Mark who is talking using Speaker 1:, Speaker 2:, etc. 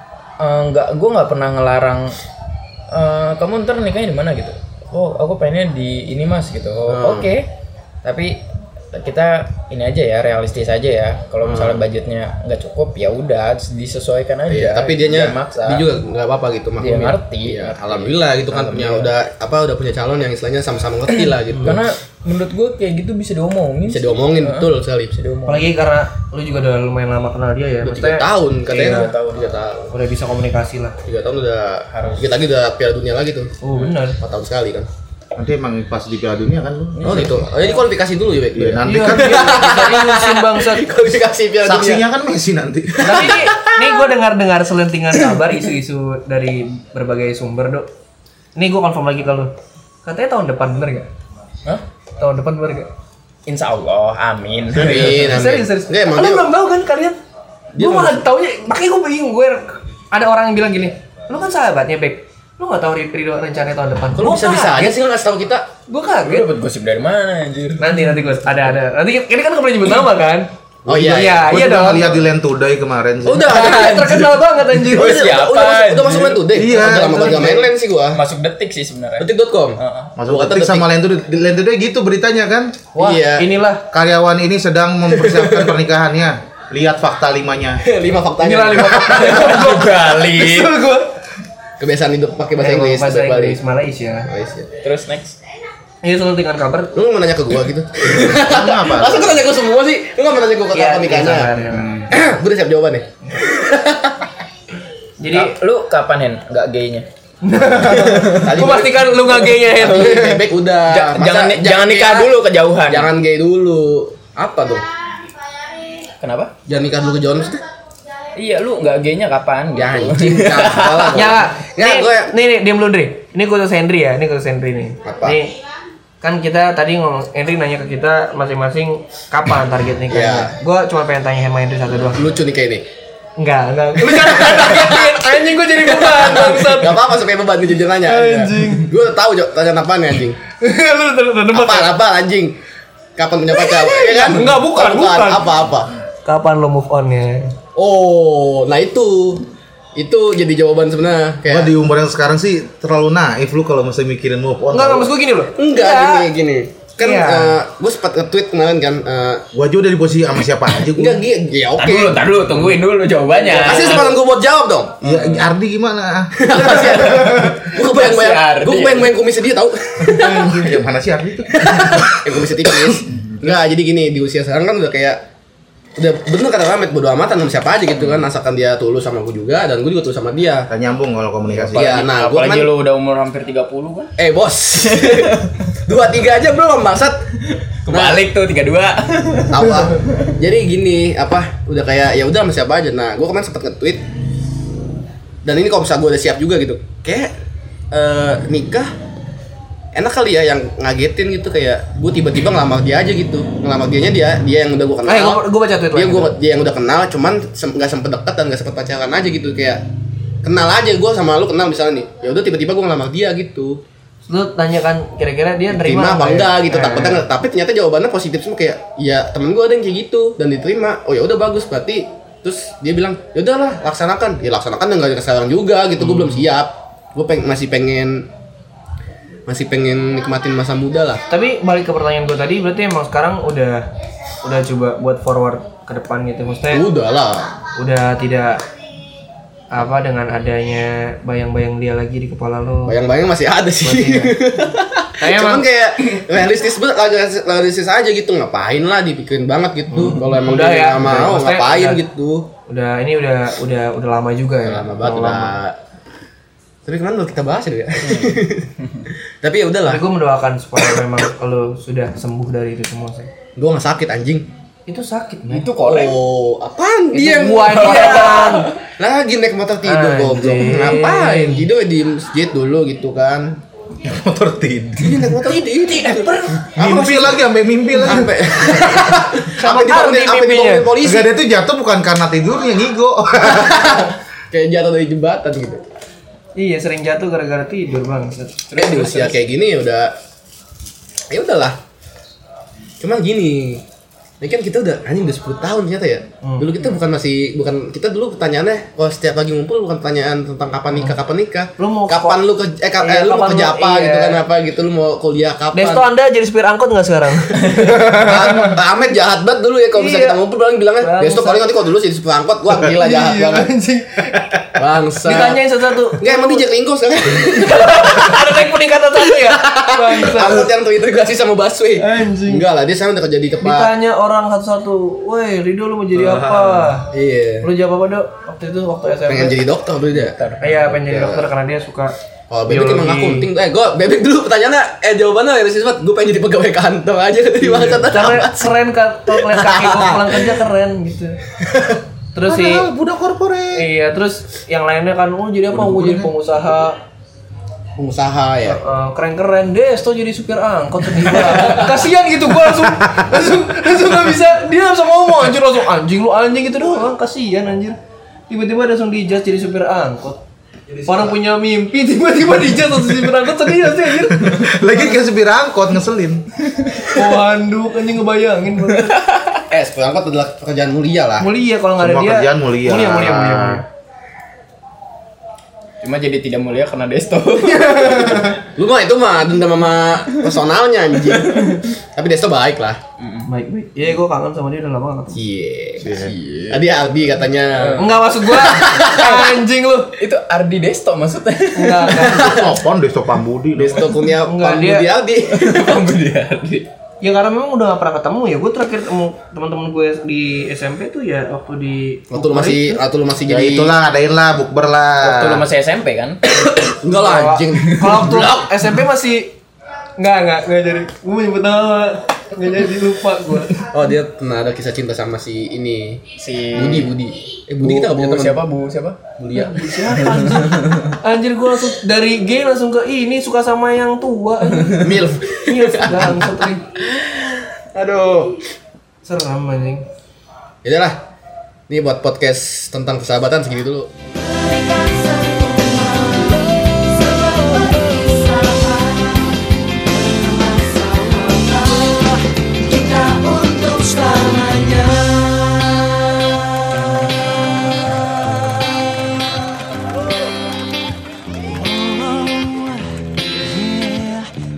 Speaker 1: Eh, nggak gue nggak pernah ngelarang eh, kamu ntar nikahnya di mana gitu oh aku pengennya di ini mas gitu Oh,
Speaker 2: Hmm.
Speaker 1: oke tapi kita ini aja ya realistis aja ya kalau
Speaker 2: Hmm.
Speaker 1: misalnya budgetnya nggak cukup ya udah disesuaikan aja
Speaker 2: iya, tapi dianya
Speaker 1: Jangan maksa
Speaker 2: dia juga nggak apa-apa gitu
Speaker 1: dia
Speaker 2: maklumin.
Speaker 1: ngerti
Speaker 2: Iya, alhamdulillah gitu kan punya udah apa udah punya calon yang istilahnya sama-sama ngerti lah gitu.
Speaker 1: karena menurut gue kayak gitu bisa diomongin
Speaker 2: bisa
Speaker 1: sih.
Speaker 2: diomongin betul sekali.
Speaker 1: bisa diomongin
Speaker 3: Apalagi karena lu juga udah lumayan lama kenal dia
Speaker 2: Udah
Speaker 3: ya.
Speaker 2: tiga
Speaker 3: Maksudnya
Speaker 2: tahun katanya.
Speaker 3: Iya.
Speaker 2: Tiga tahun. Tiga tahun.
Speaker 3: udah bisa komunikasi lah.
Speaker 2: Tiga tahun udah Kita lagi udah Piala Dunia lagi tuh.
Speaker 3: Oh benar.
Speaker 2: Empat tahun sekali kan.
Speaker 4: Nanti emang pas di Piala Dunia kan lu.
Speaker 2: Oh gitu. Oh, jadi kualifikasi dulu ya, Bek?
Speaker 4: Ya, nanti
Speaker 3: Iya,
Speaker 4: kan
Speaker 3: dia bisa ngurusin bangsat.
Speaker 2: Kualifikasi Piala Dunia.
Speaker 4: saksinya kan Messi nanti.
Speaker 3: Tapi ini, ini gue dengar-dengar selentingan kabar isu-isu dari berbagai sumber, Dok. Ini gue confirm lagi kalau katanya tahun depan bener gak?
Speaker 1: Hah?
Speaker 3: Tahun depan bener gak?
Speaker 1: insya Allah amin
Speaker 2: Amin, amin.
Speaker 3: Serius, serius.
Speaker 2: Nggak, Iya, emang
Speaker 3: Lu
Speaker 2: dia-
Speaker 3: belum tahu kan kalian? Gue malah taunya, makanya gue bingung. Gue ada orang yang bilang gini, lu kan sahabatnya Beb. Lu gak tahu Ridho rencananya tahun depan.
Speaker 2: Kalau bisa-bisa aja sih nggak ngasih tahu kita.
Speaker 3: Gue
Speaker 1: gue
Speaker 3: kaget.
Speaker 1: dapet gosip dari mana anjir
Speaker 3: Nanti nanti gue ada ada. Nanti ini kan gak boleh nyebut nama kan?
Speaker 2: Oh iya,
Speaker 3: iya,
Speaker 4: Gua
Speaker 3: iya
Speaker 4: juga
Speaker 3: dong.
Speaker 4: ngeliat di Land Today kemarin sih.
Speaker 2: Udah,
Speaker 3: Ada yang terkenal banget anjir.
Speaker 2: Oh,
Speaker 1: Gua
Speaker 2: udah,
Speaker 1: siapa,
Speaker 2: udah, masuk-
Speaker 1: anjir?
Speaker 2: udah masuk main today.
Speaker 4: Iya,
Speaker 2: udah lama
Speaker 4: itu
Speaker 2: kagak
Speaker 4: dia.
Speaker 2: main LAN sih gua.
Speaker 1: masuk detik sih sebenarnya
Speaker 2: Detik.com.
Speaker 4: Masuk
Speaker 2: Bukan
Speaker 4: detik
Speaker 2: detik.
Speaker 4: sama Land Today. Di Land Today gitu beritanya kan.
Speaker 3: Wah,
Speaker 2: Iya.
Speaker 3: inilah
Speaker 4: Karyawan ini sedang mempersiapkan pernikahannya. Lihat fakta limanya.
Speaker 2: Lima faktanya.
Speaker 3: inilah lima
Speaker 1: gue balik
Speaker 3: Kesel gue.
Speaker 2: Kebiasaan hidup pakai bahasa Inggris,
Speaker 3: bahasa
Speaker 2: bahasa
Speaker 3: Inggris Malaysia.
Speaker 2: Malaysia.
Speaker 1: terus next
Speaker 3: Ini selentingan kabar.
Speaker 2: Lu mau nanya ke gua gitu?
Speaker 4: Kenapa?
Speaker 2: Masa gua nanya ke semua sih? Lu nggak mau nanya gua ke
Speaker 3: Iya,
Speaker 2: kapan nikahnya?
Speaker 3: sabar, ya.
Speaker 2: Gua udah siap jawaban nih.
Speaker 3: Jadi
Speaker 1: Ka- lu kapan hen nggak gaynya
Speaker 2: Tadi
Speaker 3: gue pastikan lu gak gaynya ya.
Speaker 2: bebek udah.
Speaker 1: Ja-
Speaker 2: Ah, Masa
Speaker 1: jangan jangan nikah
Speaker 2: gay-
Speaker 1: dulu kejauhan
Speaker 2: Jangan gay dulu. Apa tuh?
Speaker 1: kenapa
Speaker 2: Jangan nikah dulu ke Jones deh.
Speaker 1: iya lu nggak gaynya kapan
Speaker 2: Ya anjing, jangan salah.
Speaker 3: Ya,
Speaker 2: Ya,
Speaker 3: nih,
Speaker 2: gua
Speaker 3: nih, nih, diam dulu, Dri. Ini khusus Henry ya, ini khusus Henry nih.
Speaker 2: Apa?
Speaker 3: Nih, kan kita tadi ngomong, Henry nanya ke kita masing-masing kapan target
Speaker 2: Ya.
Speaker 3: nikahnya. Gue cuma pengen tanya sama Henry satu doang.
Speaker 2: lucu nih kayak ini.
Speaker 3: Enggak, enggak. Lu jangan targetin, anjing gue jadi beban, bangsat.
Speaker 2: Gak apa-apa supaya beban nih jujur nanya. Anjing. Gue udah tahu Jok, tanya apaan ya anjing.
Speaker 3: Lu udah- udah nebak.
Speaker 2: Apa apa anjing? Kapan punya pacar? Iya kan?
Speaker 3: Enggak, bukan, bukan.
Speaker 2: Apa apa?
Speaker 3: Kapan lo move on ya?
Speaker 2: Oh, nah itu. Itu jadi jawaban sebenarnya
Speaker 4: Gua
Speaker 2: kayak
Speaker 4: di umur yang sekarang sih terlalu naif lu kalau masih mikirin move on.
Speaker 3: Enggak, enggak, maksud gue gini loh.
Speaker 2: enggak gini gini. Kan
Speaker 3: Iya.
Speaker 2: gue sempat nge-tweet kemarin kan eh,
Speaker 4: Gua aja udah di posisi sama siapa aja gua.
Speaker 2: enggak gini, ya
Speaker 1: Tar
Speaker 2: oke.
Speaker 1: dulu, tar dulu, tungguin dulu jawabannya.
Speaker 2: Kasih kesempatan gue buat jawab dong.
Speaker 4: Ya Ardi gimana?
Speaker 3: Iya,
Speaker 2: Gue kebayang-bayang,
Speaker 1: Ardi.
Speaker 2: gue kebayang-bayang komisnya dia tau.
Speaker 4: ya mana sih Ardi tuh?
Speaker 2: yang Eh, bisa tipis nggak jadi gini di usia sekarang kan udah kayak udah bener kata Ramet bodo amatan sama siapa aja gitu kan asalkan dia tulus sama gue juga dan gue juga tulus sama dia
Speaker 4: Tak nyambung kalau komunikasi.
Speaker 2: Iya. nah, gua
Speaker 1: apalagi
Speaker 2: kan-
Speaker 1: lu udah umur hampir 30 kan.
Speaker 2: eh bos dua tiga aja belum bangsat Nah,
Speaker 1: Kebalik tuh 32.
Speaker 2: tahu ah. jadi gini apa udah kayak ya udah sama siapa aja nah gue kemarin sempat nge-tweet dan ini kalau misalnya gue udah siap juga gitu kayak eh, nikah enak kali ya yang ngagetin gitu kayak gue tiba-tiba ngelamar dia aja gitu ngelamar dianya dia dia yang udah gue kenal
Speaker 3: Eh, gue gue baca tweet lo.
Speaker 2: dia gue dia yang udah kenal cuman sem- nggak sempet deket dan nggak sempet pacaran aja gitu kayak kenal aja gue sama lu kenal misalnya nih ya udah tiba-tiba gue ngelamar dia gitu
Speaker 3: Lu tanya kan kira-kira dia
Speaker 2: terima
Speaker 3: nerima
Speaker 2: apa
Speaker 3: ya?
Speaker 2: enggak gitu
Speaker 3: Eh.
Speaker 2: takutnya nggak- tapi ternyata jawabannya positif semua kayak ya temen gue ada yang kayak gitu dan diterima oh ya udah bagus berarti terus dia bilang ya udahlah laksanakan ya laksanakan dan nggak ada kesalahan juga gitu gue belum
Speaker 3: Hmm.
Speaker 2: siap gue peng masih pengen masih pengen nikmatin masa muda lah
Speaker 3: Tapi balik ke pertanyaan gue tadi, berarti emang sekarang udah udah coba buat forward ke depan gitu, maksudnya
Speaker 2: udah lah
Speaker 3: udah tidak apa dengan adanya bayang-bayang dia lagi di kepala lo.
Speaker 2: bayang-bayang masih ada sih
Speaker 3: Kayak
Speaker 2: Cuman
Speaker 3: emang
Speaker 2: kayak realistis banget, agak realistis aja gitu ngapain lah dipikirin banget gitu. Kalau emang
Speaker 3: Udah
Speaker 2: dia
Speaker 3: ya,
Speaker 2: nggak
Speaker 3: udah.
Speaker 2: mau
Speaker 3: Maksudnya
Speaker 2: ngapain
Speaker 3: udah.
Speaker 2: gitu.
Speaker 3: udah ini udah udah udah lama juga ya.
Speaker 2: Lama banget udah. Tapi kemarin udah kita bahas ya. Hmm. Tapi ya udahlah,
Speaker 3: Tapi gue mendoakan supaya memang lo sudah sembuh dari itu semua sih.
Speaker 2: gua nggak sakit anjing.
Speaker 3: itu sakit men.
Speaker 2: Itu kolek. Oh, apaan dia? yang-
Speaker 3: buah yang
Speaker 2: Lagi naik motor tidur
Speaker 3: Anjing.
Speaker 2: goblok. Ngapain? Tidur di masjid dulu gitu kan.
Speaker 4: motor tidur
Speaker 2: Ini naik motor tidur.
Speaker 4: Iya. mimpi lagi sampai mimpi lagi
Speaker 2: Sampai
Speaker 3: Sama
Speaker 2: sampai dibangunin
Speaker 3: Ardi
Speaker 2: sampai
Speaker 3: mimpinya.
Speaker 2: dibangunin polisi.
Speaker 4: Enggak dia tuh jatuh bukan karena tidurnya ngigo
Speaker 2: Iya. Kayak jatuh dari jembatan gitu.
Speaker 3: Iya sering jatuh gara-gara tidur bang.
Speaker 2: Terus di
Speaker 3: Iya
Speaker 2: usia kayak gini ya udah ya udahlah. Cuman gini, ini kan kita udah anjing udah 10 tahun ternyata ya.
Speaker 3: Hmm.
Speaker 2: Dulu kita bukan masih bukan kita dulu pertanyaannya kalau setiap pagi ngumpul bukan pertanyaan tentang kapan nikah, kapan nikah.
Speaker 3: Hmm. Lu mau
Speaker 2: kapan lu ke eh, ka- eh,
Speaker 3: Iya,
Speaker 2: lu mau
Speaker 3: kapan
Speaker 2: kerja
Speaker 3: lu-
Speaker 2: apa
Speaker 3: iya.
Speaker 2: gitu kan apa gitu lu mau kuliah kapan.
Speaker 3: Desto anda jadi supir angkot nggak sekarang?
Speaker 2: Ahmed- Ahmed jahat banget dulu ya kalau misalnya
Speaker 3: Iya.
Speaker 2: kita ngumpul paling bilangnya
Speaker 3: Bangsat.
Speaker 2: Desto paling nanti kalau dulu jadi supir angkot gua gila jahat banget. Bangsa.
Speaker 3: Iya, Ditanyain satu-satu.
Speaker 2: Enggak emang dia Jack Lingo sekarang.
Speaker 3: Ada naik peningkatan satu ya.
Speaker 2: Angkot yang terintegrasi sama busway. Enggak lah dia sekarang udah kerja di tempat.
Speaker 3: Ditanya orang satu-satu, woi Rido lu mau jadi apa?
Speaker 2: Iya.
Speaker 3: Lu jawab apa dok? Waktu itu waktu SMP.
Speaker 2: Pengen jadi dokter dulu dia.
Speaker 3: Iya pengen jadi dokter karena dia suka.
Speaker 2: Kalau bebek emang
Speaker 3: biologi.
Speaker 2: akunting. Eh gua bebek dulu pertanyaannya eh jawabannya ya banget. Gua pengen jadi pegawai kantor aja kata di mana
Speaker 3: Karena keren kan, kalau ngeliat kaki gua pulang kerja keren gitu. Terus si
Speaker 4: Ah, budak korporat
Speaker 3: Iya, terus yang lainnya kan, oh jadi apa? Gue jadi pengusaha
Speaker 2: pengusaha ya.
Speaker 3: eh, keren-keren deh, Sto jadi supir angkot sedih banget. Kasian gitu, gue langsung langsung langsung gak bisa, dia langsung ngomong anjir langsung anjing lu anjing gitu doang, kasian anjir. Tiba-tiba ada langsung dijudge jadi supir angkot. Orang punya mimpi tiba-tiba dijudge atau supir angkot sedih gak sih anjir.
Speaker 4: lagi ke supir angkot ngeselin
Speaker 3: Oh handuk anjing ngebayangin. Bang.
Speaker 2: Eh, supir angkot adalah pekerjaan mulia lah.
Speaker 3: Mulia kalau nggak ada
Speaker 4: Semua
Speaker 3: dia.
Speaker 4: kerjaan mulia.
Speaker 3: Mulia mulia mulia. mulia.
Speaker 1: Cuma jadi tidak mulia karena Desto.
Speaker 2: Lu mah itu mah dendam sama personalnya anjing. Tapi Desto baik lah.
Speaker 3: Baik baik. Iya, gue kangen sama dia udah lama nggak ketemu.
Speaker 2: Cie. Cie. Tadi Aldi Iya. katanya.
Speaker 3: Enggak maksud gua anjing lu.
Speaker 1: itu Ardi Desto maksudnya.
Speaker 3: Enggak. enggak.
Speaker 4: Apaan Desto Pambudi
Speaker 2: Desto punya
Speaker 3: Enggak,
Speaker 2: Pambudi
Speaker 3: dia-
Speaker 2: Aldi.
Speaker 1: Pambudi Ardi.
Speaker 3: Ya karena memang udah gak pernah ketemu ya. Gue terakhir ketemu teman-teman gue di SMP tuh ya waktu di
Speaker 2: Waktu lu masih waktu lu masih
Speaker 4: Ya
Speaker 2: jadi
Speaker 4: itulah adain lah bukber
Speaker 1: Waktu lu
Speaker 4: lah
Speaker 1: masih SMP kan?
Speaker 2: Enggak lah anjing.
Speaker 3: Kalau waktu SMP masih Enggak, enggak, enggak jadi. Gue nyebut nama. Enggak jadi lupa gue.
Speaker 2: Oh, dia pernah ada kisah cinta sama si ini.
Speaker 1: Si
Speaker 2: Budi, Budi. Eh, Budi kita enggak punya
Speaker 1: Bu
Speaker 2: teman.
Speaker 1: Oh, siapa? Bu siapa?
Speaker 2: Mulia.
Speaker 3: Anjir gue langsung dari gay langsung ke ini suka sama yang tua.
Speaker 2: Milf.
Speaker 3: Iya, sekarang setri.
Speaker 2: Aduh.
Speaker 3: Seram anjing.
Speaker 2: Ya lah. Ini buat podcast tentang persahabatan segini dulu.
Speaker 5: Because